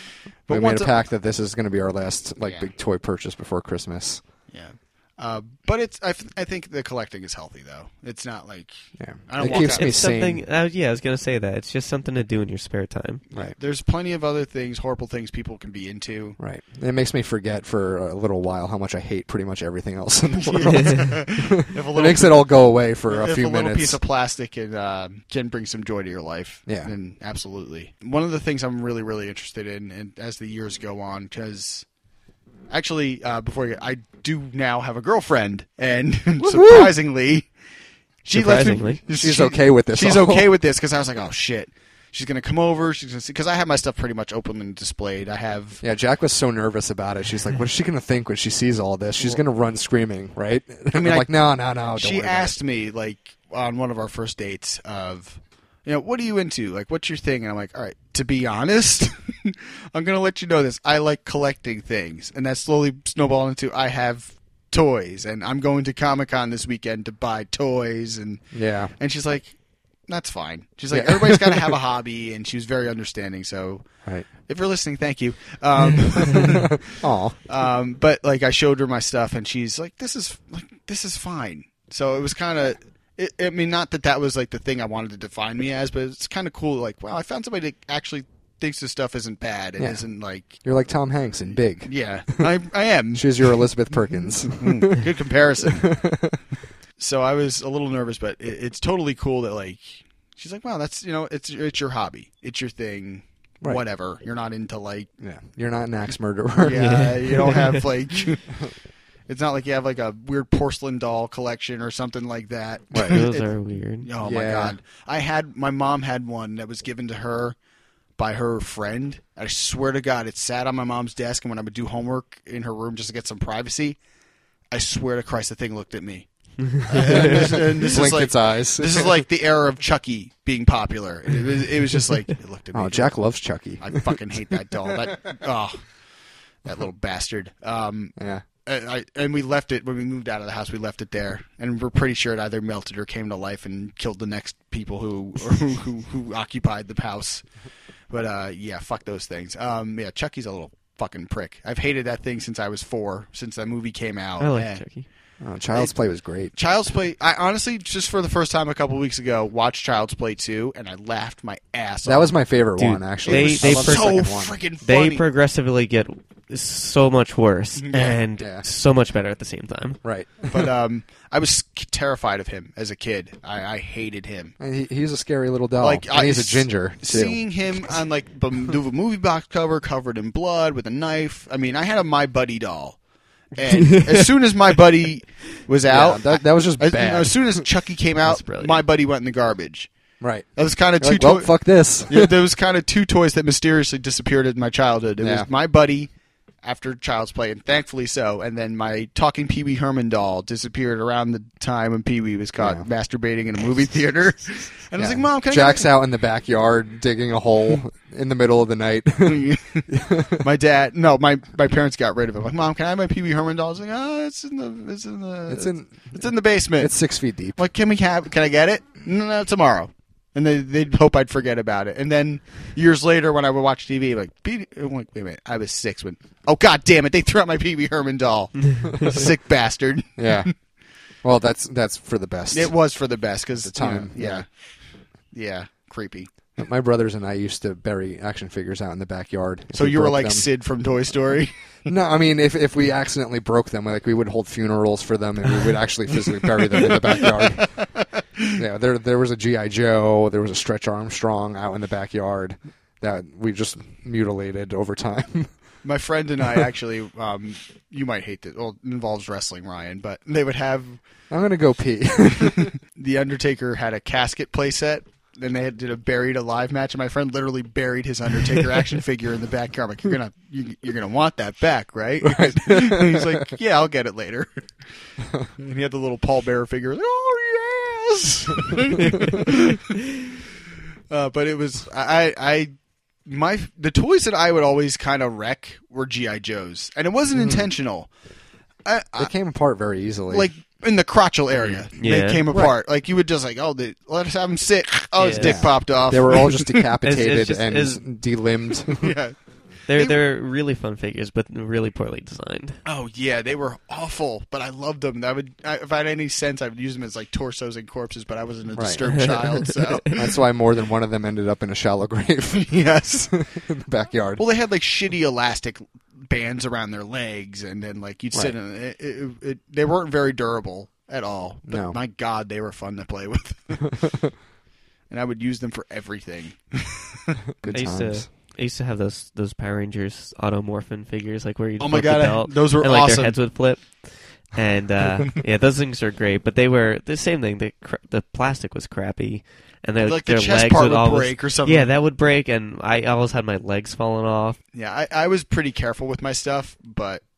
made once a a- pact that this is going to be our last like Yeah. big toy purchase before Christmas. Yeah. Uh, but it's I, f- I think the collecting is healthy though. It's not like Yeah. I don't it want keeps that. me It's something. sane. Uh, yeah, I was gonna say that. It's just something to do in your spare time. Right. there's plenty of other things, horrible things people can be into. Right. It makes me forget for a little while how much I hate pretty much everything else in the world. If a it makes it all go away for a if few a little minutes. piece of plastic and, uh, can bring some joy to your life, Yeah. then absolutely. One of the things I'm really, really interested in, and as the years go on, because actually, uh, before you, I do now have a girlfriend, and surprisingly, she Surprisingly. lets me. She's okay with this She's all. okay with this because I was like, oh shit, she's gonna come over. She's gonna see because I have my stuff pretty much open and displayed. I have yeah, Jack was so nervous about it. She's like, "What is she going to think when she sees all this? She's going to run screaming, right?" I mean, am I- like, "No, no, no." Oh, Don't worry she about it." asked me like on one of our first dates of you know what are you into like what's your thing and i'm like all right to be honest i'm gonna let you know this i like collecting things and that slowly snowballed into i have toys and i'm going to comic-con this weekend to buy toys and "Yeah, and she's like that's fine. She's like, everybody's got to have a hobby, and she was very understanding. So Right. if you're listening, thank you. Um, Aw. um, but like I showed her my stuff, and she's like, "This is like this is fine." So it was kind of. I mean, not that that was like the thing I wanted to define me as, but it's kind of cool. Like, wow, I found somebody that actually thinks this stuff isn't bad and Yeah. isn't like, You're like Tom Hanks in Big. yeah, I, I am. She's your Elizabeth Perkins. Good comparison. so I was a little nervous, but it, it's totally cool that like she's like, wow, that's you know, it's it's your hobby, it's your thing, Right. whatever. You're not into like yeah. You're not an axe murderer. yeah, you don't have like. It's not like you have like a weird porcelain doll collection or something like that. Right. Those It- are weird. oh my Yeah. god! I had my mom had one that was given to her by her friend. I swear to God, it sat on my mom's desk, and when I would do homework in her room just to get some privacy, I swear to Christ, the thing looked at me. and this, and this is Blink like its eyes. this is like the era of Chucky being popular. It was, it was just like it looked at me. oh, Jack loves Chucky. I fucking hate that doll. That oh, that little bastard. Um, Yeah. I, I- and we left it when we moved out of the house. We left it there, and we're pretty sure it either melted or came to life and killed the next people who or who, who, who occupied the house. But uh, yeah, fuck those things. Um, yeah, Chucky's a little fucking prick. I've hated that thing since I was four, since that movie came out. I like And- Chucky. Oh, Child's Play was great. Child's Play. I honestly just for the first time a couple weeks ago watched Child's Play two, and I laughed my ass. That off. was my favorite Dude, one, actually. It they- I was they love the first- so second one. freaking funny. They progressively get so much worse and Yeah. so much better at the same time. Right. but um, I was terrified of him as a kid. I, I hated him. And he, he's a scary little doll. Like Oh, and I- he's a ginger, too. Seeing him on like the the movie box cover, covered in blood with a knife. I mean, I had a My Buddy doll, and as soon as My Buddy was Yeah, out, that, that was just as, you know, bad. as soon as Chucky came That's out, brilliant. My Buddy went in the garbage. right. That was kind of You're two. like, well, toy- fuck this. yeah, there was kind of two toys that mysteriously disappeared in my childhood. It Yeah. was my buddy after Child's Play, and thankfully so, and then my talking Pee Wee Herman doll disappeared around the time when Pee Wee was caught Yeah. masturbating in a movie theater. And I was Yeah. like, Mom, can Jack's out in the backyard digging a hole in the middle of the night. I get my-" my dad? No, my my parents got rid of it. I'm like, Mom, can I have my Pee Wee Herman doll? I was like, Oh, it's in the it's in the it's in. it's in the basement. It's six feet deep. Like, can we have? Can I get it? No, no, tomorrow. And they, they'd hope I'd forget about it. And then years later, when I would watch TV, like, P- I'm like, wait a minute, I was six when. Oh God damn it! They threw out my Pee Wee Herman doll. Sick bastard. Yeah. well, that's that's for the best. It was for the best because the time, yeah, yeah, creepy. My brothers and I used to bury action figures out in the backyard. if So we you were broke like them. Sid from Toy Story. no, I mean, if if we accidentally broke them, like we would hold funerals for them, and we would actually physically bury them in the backyard. yeah, there there was a GI Joe, there was a Stretch Armstrong out in the backyard that we just mutilated over time. My friend and I actually, um, you might hate this. Well, it involves wrestling, Ryan, but they would have I'm gonna go pee. the Undertaker had a casket playset. Then they had, did a buried alive match, and my friend literally buried his Undertaker action figure in the backyard. I'm like, you're gonna, you, you're gonna want that back, right? And he's like, yeah, I'll get it later. and he had the little Paul Bearer figure. Like, oh yes. uh, but it was I, I, my the toys that I would always kind of wreck were GI Joes, and it wasn't intentional. I, they came apart very easily. Uh, like in the crotchal area. Mm, Yeah. They came apart. Like you would just like, oh, they, let's have him sit. Oh, his Yeah. dick popped off. they were all just decapitated just- and it's- delimbed. yeah. They're They- they're really fun figures, but really poorly designed. Oh yeah, they were awful, but I loved them. I would, I, if I had any sense, I would use them as like torsos and corpses. But I wasn't a Right. disturbed child, so That's why more than one of them ended up in a shallow grave yes. in the backyard. Well, they had like shitty elastic bands around their legs, and then like you'd sit in it, it, it. They weren't very durable at all. But No. my God, they were fun to play with. and I would use them for everything. Good I used times. to I used to have those those Power Rangers automorphin figures, like where you Oh my the God, I- belt, those were and like awesome. their heads would flip. And uh, yeah, those things are great, but they were the same thing. The cr- the plastic was crappy, and their Like the their chest legs part would would always break or something. Yeah, that would break, and I always had my legs falling off. Yeah, I, I was pretty careful with my stuff, but